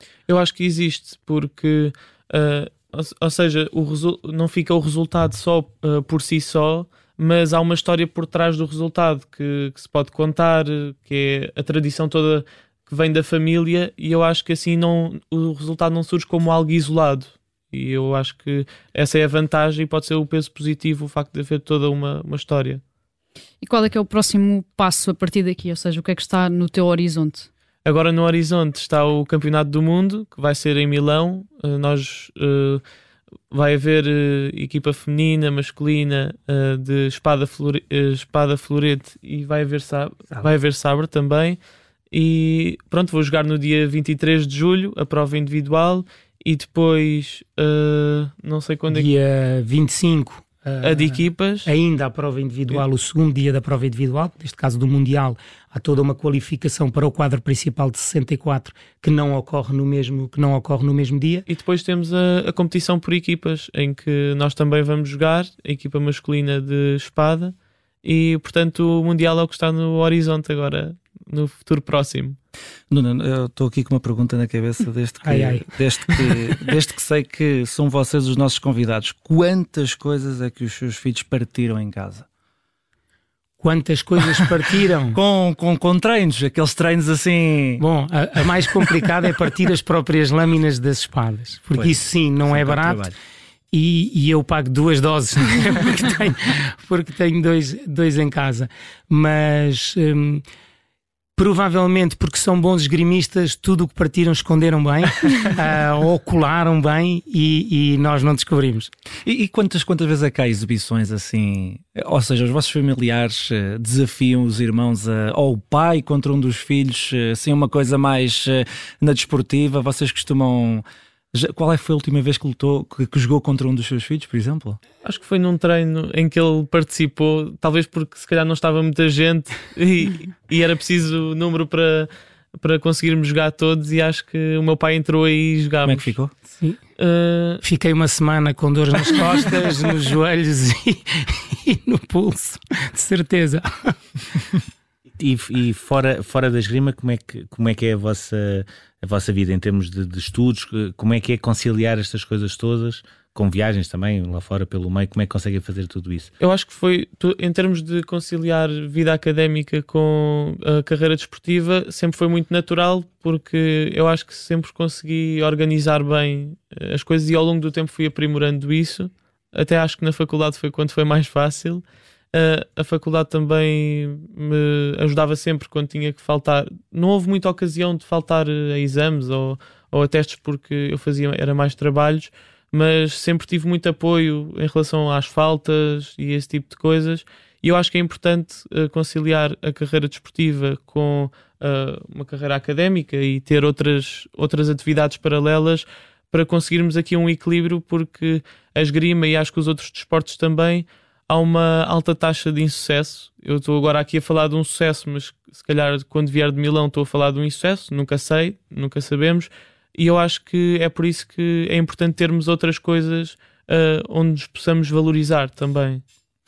Eu acho que existe, porque. Uh, ou, ou, seja, não fica o resultado só uh, por si só, mas há uma história por trás do resultado que, que, se pode contar, que é a tradição toda que vem da família, e eu acho que assim não, o resultado não surge como algo isolado. E eu acho que essa é a vantagem e pode ser o peso positivo o facto de haver toda uma, uma história. E qual é que é o próximo passo a partir daqui? Ou seja, o que é que está no teu horizonte? Agora no horizonte está o Campeonato do Mundo, que vai ser em Milão. Uh, nós uh, vai haver uh, equipa feminina, masculina de espada, flore espada florete e vai haver, sabre, vai haver sabre também. E pronto, vou jogar no dia 23 de julho, a prova individual, e depois não sei quando dia é que... 25 a de equipas. Ainda a prova individual, o segundo dia da prova individual, neste caso do Mundial, há toda uma qualificação para o quadro principal de 64 que não ocorre no mesmo, que não ocorre no mesmo dia. E depois temos a, a competição por equipas, em que nós também vamos jogar, a equipa masculina de espada, e portanto o Mundial é o que está no horizonte agora, no futuro próximo. Nuno, eu estou aqui com uma pergunta na cabeça desde que, ai, ai. Desde, que, desde que sei que são vocês os nossos convidados. Quantas coisas é que os seus filhos partiram em casa? Quantas coisas partiram? com, com, com treinos, aqueles treinos assim. Bom, a, a mais complicada é partir as próprias lâminas das espadas, porque pois, isso sim não é barato. E, e, eu pago duas doses porque tenho, porque tenho dois, dois em casa. Mas hum, provavelmente porque são bons esgrimistas, tudo o que partiram esconderam bem uh, ou colaram bem e, e, nós não descobrimos. E, e, quantas, quantas vezes é que há exibições assim? Ou seja, os vossos familiares uh, desafiam os irmãos a, ou o pai contra um dos filhos, uh, assim, uma coisa mais na desportiva, vocês costumam qual é foi a última vez que lutou, que, que, jogou contra um dos seus filhos, por exemplo? Acho que foi num treino em que ele participou, talvez porque se calhar não estava muita gente e, e era preciso número para, para conseguirmos jogar todos e acho que o meu pai entrou aí e jogámos. Como é que ficou? Sim. Uh... Fiquei uma semana com dores nas costas, nos joelhos e, e no pulso, de certeza. E, e, fora, fora da esgrima, como é, que, como é que é a vossa, a vossa vida em termos de, de, estudos? Como é que é conciliar estas coisas todas? Com viagens também lá fora pelo meio, como é que conseguem fazer tudo isso? Eu acho que foi, em termos de conciliar vida académica com a carreira desportiva, sempre foi muito natural, porque eu acho que sempre consegui organizar bem eh, as coisas e ao longo do tempo fui aprimorando isso. Até acho que na faculdade foi quando foi mais fácil. A faculdade também me ajudava sempre quando tinha que faltar. Não houve muita ocasião de faltar a exames ou, ou a testes porque eu fazia era mais trabalhos, mas sempre tive muito apoio em relação às faltas e esse tipo de coisas. E eu acho que é importante uh, conciliar a carreira desportiva com uh, uma carreira académica e ter outras, outras atividades paralelas para conseguirmos aqui um equilíbrio, porque a esgrima e acho que os outros desportos também há uma alta taxa de insucesso. Eu estou agora aqui a falar de um sucesso, mas se calhar quando vier de Milão estou a falar de um insucesso, nunca sei, nunca sabemos. E eu acho que é por isso que é importante termos outras coisas uh, onde nos possamos valorizar também.